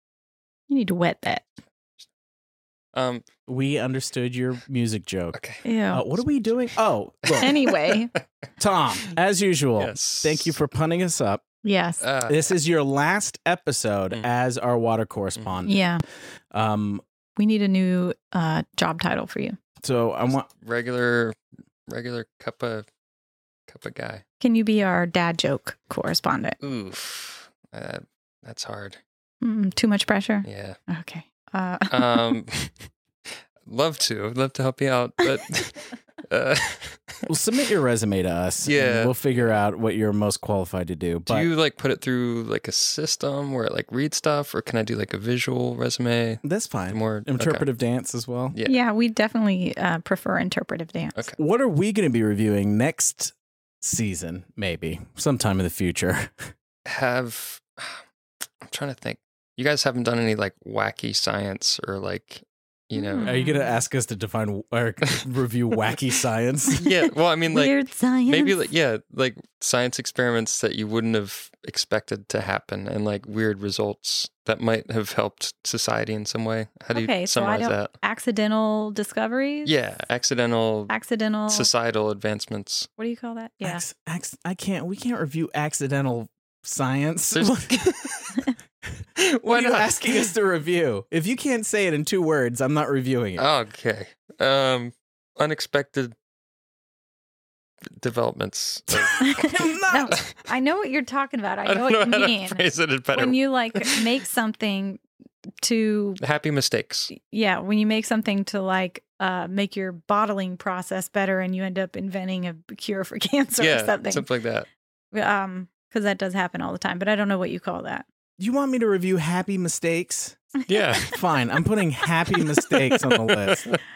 You need to wet that. Um. We understood your music joke. Okay. Ew. Uh, what are we doing? Oh, look, Eh, anyway, Tom, as usual, Yes. thank you for punning us up. yes. Uh, This is your last episode Mm. as our water correspondent. yeah. Um, We need a new uh, job title for you. so I want regular, regular cup of, cup of guy. Can you be our dad joke correspondent? Oof. Uh, that's hard. Mm, too much pressure? Yeah. Okay. Uh, Um. love to. I'd love to help you out, but. Uh, well, submit your resume to us. and Yeah. we'll figure out what you're most qualified to do. Do But you like put it through like a system where it like reads stuff, or can I do like a visual resume? that's fine. More okay. Interpretive dance as well. Yeah. yeah. we definitely uh, prefer interpretive dance. Okay. What are we going to be reviewing next season? Maybe sometime in the future. Have I'm trying to think. You guys haven't done any like wacky science or like you know. Mm. Are you going to ask us to define or review wacky science? Yeah. Well, I mean, like Weird science. maybe like yeah, like science experiments that you wouldn't have expected to happen, and like weird results that might have helped society in some way. How do Okay, you so I summarize don't- that? accidental discoveries? Yeah, accidental Accidental. societal advancements. what do you call that? Yeah. Acc- acc- I can't. We can't review accidental science. There's- Look, What Why are you not? asking us to review? If you can't say it in two words, I'm not reviewing Oh, it. Okay. Um, unexpected developments. no, I know what you're talking about. I, I know don't what know you how mean. to phrase it better. When you like make something to Happy mistakes. yeah, when you make something to like uh, make your bottling process better, and you end up inventing a cure for cancer yeah, or something, like that. um, because that does happen all the time. But I don't know what you call that. You want me to review happy mistakes? Yeah. Fine, I'm putting happy mistakes on the list.